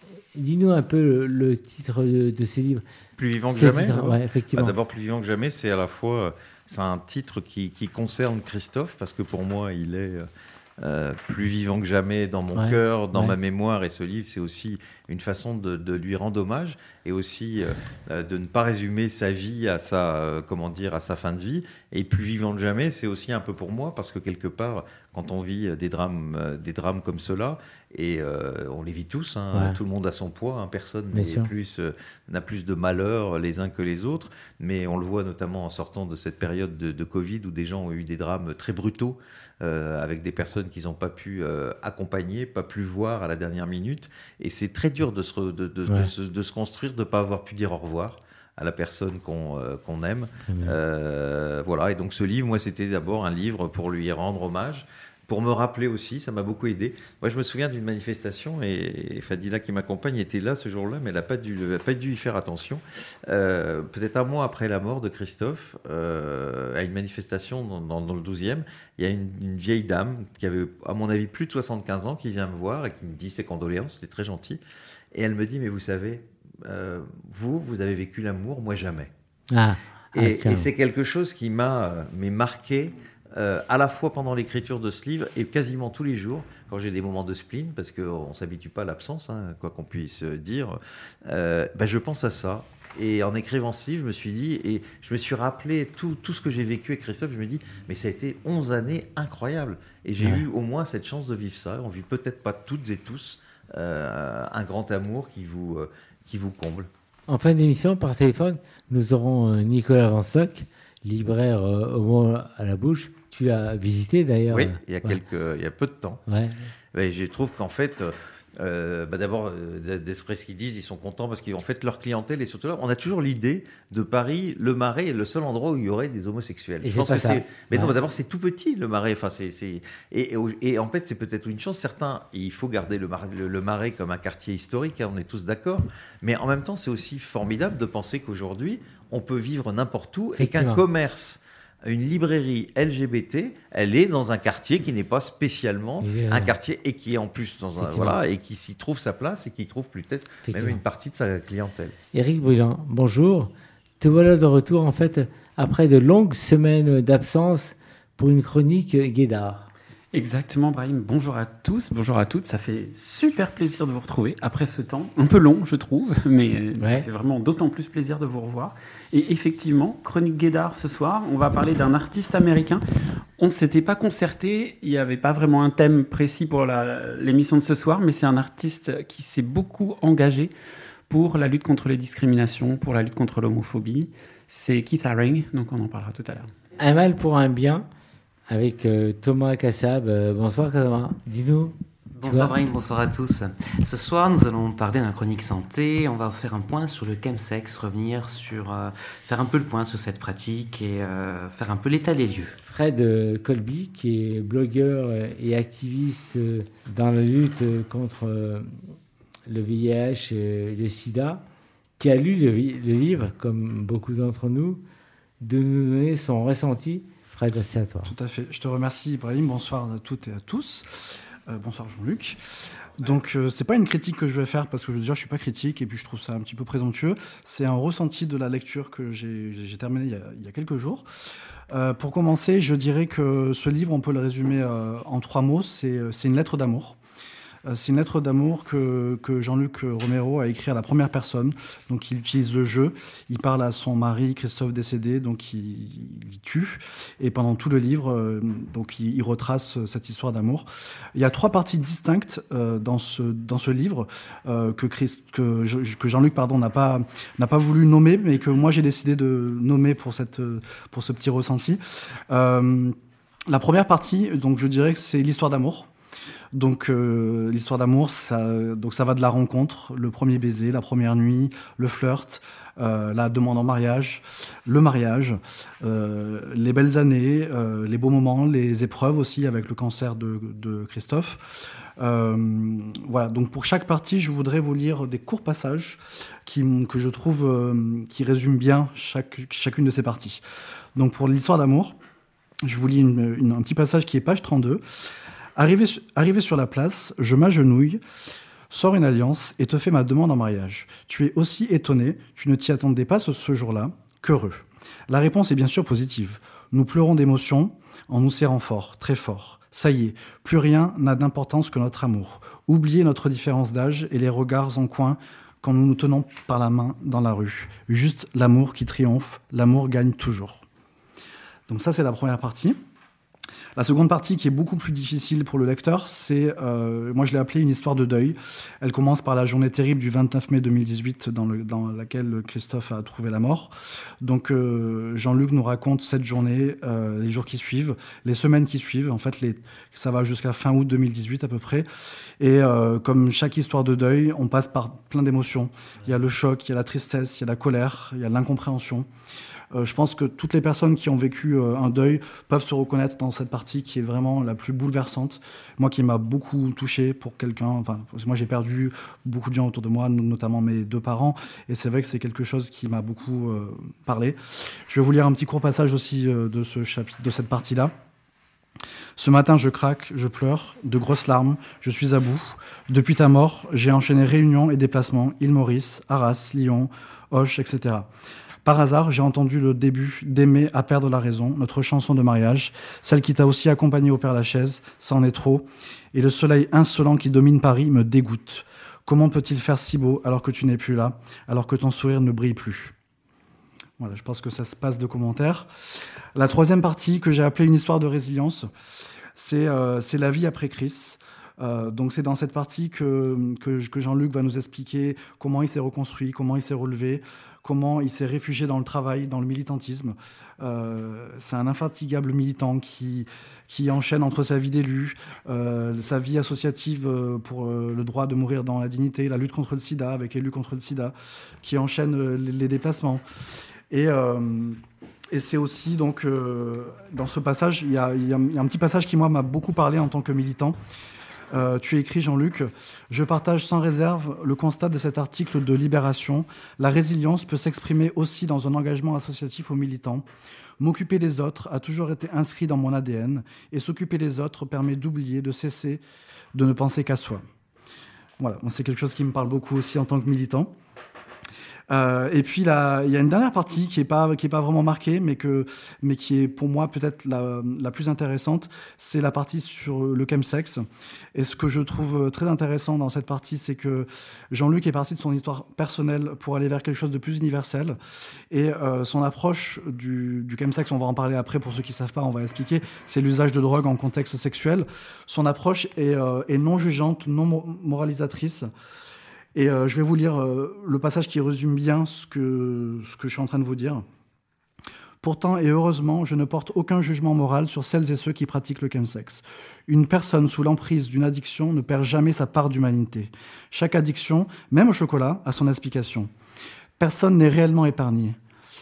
Dis-nous un peu le, le titre de, de ce livre. Plus vivant que jamais. titre, d'abord ouais, Bah, effectivement. D'abord, plus vivant que jamais, c'est à la fois c'est un titre qui, qui concerne Christophe, parce que pour moi, il est euh, plus vivant que jamais dans mon Ouais, cœur, dans ouais. ma mémoire. Et ce livre, c'est aussi une façon de, de lui rendre hommage et aussi euh, euh, de ne pas résumer sa vie à sa, euh, comment dire, à sa fin de vie. Et plus vivant que jamais, c'est aussi un peu pour moi, parce que quelque part, quand on vit des drames, euh, des drames comme cela, et euh, on les vit tous, hein, Ouais. tout le monde a son poids, hein, personne plus, euh, n'a plus de malheur les uns que les autres, mais on le voit notamment en sortant de cette période de, de Covid où des gens ont eu des drames très brutaux euh, avec des personnes qu'ils n'ont pas pu euh, accompagner, pas pu voir à la dernière minute, et c'est très dur de se, re- de, de- de Ouais. se, de se construire, de ne pas avoir pu dire au revoir à la personne qu'on euh, aime. Bien. Euh, voilà, et donc ce livre, moi, c'était d'abord un livre pour lui rendre hommage, pour me rappeler aussi, ça m'a beaucoup aidé. Moi, je me souviens d'une manifestation et Fadila qui m'accompagne était là ce jour-là, mais elle n'a pas dû, pas dû y faire attention. Euh, peut-être un mois après la mort de Christophe, à une manifestation dans, le 12e, il y a une, vieille dame qui avait, à mon avis, plus de 75 ans qui vient me voir et qui me dit ses condoléances, c'était très gentil. Et elle me dit, mais vous savez, euh, vous, vous avez vécu l'amour, moi jamais. Ah, et, et c'est quelque chose qui m'a marqué euh, à la fois pendant l'écriture de ce livre et quasiment tous les jours, quand j'ai des moments de spleen, parce qu'on ne s'habitue pas à l'absence, hein, quoi qu'on puisse dire, euh, ben je pense à ça. Et en écrivant ce livre, je me suis dit, et je me suis rappelé tout, tout ce que j'ai vécu avec Christophe, je me dis, mais ça a été 11 années incroyables. Et j'ai eu au moins cette chance de vivre ça. On vit peut-être pas toutes et tous euh, un grand amour qui vous, qui vous comble. En fin d'émission, par téléphone, nous aurons Nicolas Vanstock, libraire au mot à la bouche, tu l'as visité d'ailleurs. Oui, il y a quelques, il y a peu de temps. Ouais. je trouve qu'en fait, euh, bah d'abord, euh, d'après ce qu'ils disent, ils sont contents parce qu'en fait, leur clientèle est surtout là. On a toujours l'idée de Paris, le Marais est le seul endroit où il y aurait des homosexuels. Et je pense que c'est. Mais non, d'abord, c'est tout petit, le Marais. Enfin, c'est, et, et, en fait, c'est peut-être une chance. Certains, il faut garder le Marais, le, Marais comme un quartier historique, hein, on est tous d'accord. Mais en même temps, c'est aussi formidable de penser qu'aujourd'hui, on peut vivre n'importe où et qu'un commerce une librairie LGBT, elle est dans un quartier qui n'est pas spécialement un quartier et qui est en plus dans un voilà et qui s'y trouve sa place et qui trouve peut-être même une partie de sa clientèle. Éric Brûlant, bonjour. Te voilà de retour en fait après de longues semaines d'absence pour une chronique Guédard. Exactement, Brahim. Bonjour à tous, bonjour à toutes. Ça fait super plaisir de vous retrouver après ce temps, un peu long, je trouve, mais ça fait vraiment d'autant plus plaisir de vous revoir. Et effectivement, Chronique Guédard ce soir, on va parler d'un artiste américain. On ne s'était pas concerté, il n'y avait pas vraiment un thème précis pour l'émission de ce soir, mais c'est un artiste qui s'est beaucoup engagé pour la lutte contre les discriminations, pour la lutte contre l'homophobie. C'est Keith Haring, donc on en parlera tout à l'heure. Un mal pour un bien avec euh, Thomas Kassab. Euh, bonsoir Thomas, dis-nous. Bonsoir Brahim, bonsoir à tous. Ce soir, nous allons parler d'un chronique santé. On va faire un point sur le chemsex, revenir sur, euh, faire un peu le point sur cette pratique et faire un peu l'état des lieux. Fred Colby, qui est blogueur et activiste dans la lutte contre le VIH et le SIDA, qui a lu le, le livre, comme beaucoup d'entre nous, de nous donner son ressenti à toi. Tout à fait. Je te remercie, Ibrahim. Bonsoir à toutes et à tous. Euh, bonsoir, Jean-Luc. Donc, euh, c'est pas une critique que je vais faire parce que déjà, je suis pas critique et puis je trouve ça un petit peu présomptueux. C'est un ressenti de la lecture que j'ai terminé il y, a, quelques jours. Euh, pour commencer, je dirais que ce livre, on peut le résumer en trois mots. C'est une lettre d'amour. Euh, c'est une lettre d'amour que, Jean-Luc Romero a écrit à la première personne. Donc il utilise le jeu. Il parle à son mari Christophe décédé, donc il, tue. Et pendant tout le livre, euh, donc il, retrace cette histoire d'amour. Il y a trois parties distinctes euh, dans ce livre que, Jean-Luc pardon n'a pas voulu nommer, mais que moi j'ai décidé de nommer pour ce petit ressenti. la première partie, donc je dirais que c'est l'histoire d'amour. Donc euh, l'histoire d'amour, ça, donc ça va de la rencontre, le premier baiser, la première nuit, le flirt, euh, la demande en mariage, le mariage, euh, les belles années, les beaux moments, les épreuves aussi avec le cancer de, Christophe. voilà. Donc pour chaque partie, je voudrais vous lire des courts passages qui, que je trouve qui résument bien chaque, chacune de ces parties. Donc pour l'histoire d'amour, je vous lis un petit passage qui est page 32. Arrivé, sur la place, je m'agenouille, sors une alliance et te fais ma demande en mariage. Tu es aussi étonné, tu ne t'y attendais pas ce, ce jour-là, qu'heureux. La réponse est bien sûr positive. Nous pleurons d'émotion en nous serrant fort, très fort. Ça y est, plus rien n'a d'importance que notre amour. Oubliez notre différence d'âge et les regards en coin quand nous nous tenons par la main dans la rue. Juste l'amour qui triomphe, l'amour gagne toujours. Donc ça c'est la première partie. La seconde partie, qui est beaucoup plus difficile pour le lecteur, c'est, euh, moi je l'ai appelée une histoire de deuil. Elle commence par la journée terrible du 29 mai 2018, dans, dans laquelle Christophe a trouvé la mort. Donc euh, Jean-Luc nous raconte cette journée, euh, les jours qui suivent, les semaines qui suivent. En fait, ça va jusqu'à fin août 2018 à peu près. Et comme chaque histoire de deuil, on passe par plein d'émotions. Il y a le choc, il y a la tristesse, il y a la colère, il y a l'incompréhension. Euh, je pense que toutes les personnes qui ont vécu euh, un deuil peuvent se reconnaître dans cette partie qui est vraiment la plus bouleversante. Moi qui m'a beaucoup touché pour quelqu'un, enfin, moi j'ai perdu beaucoup de gens autour de moi, notamment mes deux parents, et c'est vrai que c'est quelque chose qui m'a beaucoup parlé. Je vais vous lire un petit court passage aussi de, ce chapitre, de cette partie-là. Ce matin, je craque, je pleure, de grosses larmes, je suis à bout. Depuis ta mort, j'ai enchaîné réunions et déplacements, île Maurice, Arras, Lyon, Hoche, etc. Par hasard, j'ai entendu le début d'Aimer à perdre la raison, notre chanson de mariage, celle qui t'a aussi accompagné au Père Lachaise, ça en est trop, et le soleil insolent qui domine Paris me dégoûte. Comment peut-il faire si beau alors que tu n'es plus là, alors que ton sourire ne brille plus? Voilà, je pense que ça se passe de commentaires. La troisième partie que j'ai appelée une histoire de résilience, c'est euh, la vie après Chris. Euh, donc c'est dans cette partie que, que, Jean-Luc va nous expliquer comment il s'est reconstruit, comment il s'est relevé, comment il s'est réfugié dans le travail, dans le militantisme. Euh, c'est un infatigable militant qui, qui enchaîne entre sa vie d'élu, euh, sa vie associative pour le droit de mourir dans la dignité, la lutte contre le sida avec élu contre le sida, qui enchaîne les, déplacements. Et, et c'est aussi donc dans ce passage, il y, y, a, un petit passage qui moi m'a beaucoup parlé en tant que militant. Euh, tu écris, Jean-Luc, je partage sans réserve le constat de cet article de Libération. La résilience peut s'exprimer aussi dans un engagement associatif aux militants. M'occuper des autres a toujours été inscrit dans mon ADN et s'occuper des autres permet d'oublier, de cesser de ne penser qu'à soi. Voilà, c'est quelque chose qui me parle beaucoup aussi en tant que militant. Euh, et puis il y a une dernière partie qui est pas pas vraiment marquée, mais que mais qui est pour moi peut-être la, plus intéressante, c'est la partie sur le chemsex. Et ce que je trouve très intéressant dans cette partie, c'est que Jean-Luc est parti de son histoire personnelle pour aller vers quelque chose de plus universel. Et euh, son approche du, du chemsex, on va en parler après pour ceux qui savent pas, on va expliquer, c'est l'usage de drogue en contexte sexuel. Son approche est, euh, est non jugeante, non moralisatrice. Et euh, je vais vous lire euh, le passage qui résume bien ce que, ce que je suis en train de vous dire. Pourtant et heureusement, je ne porte aucun jugement moral sur celles et ceux qui pratiquent le chemsex. Une personne sous l'emprise d'une addiction ne perd jamais sa part d'humanité. Chaque addiction, même au chocolat, a son explication. Personne n'est réellement épargné.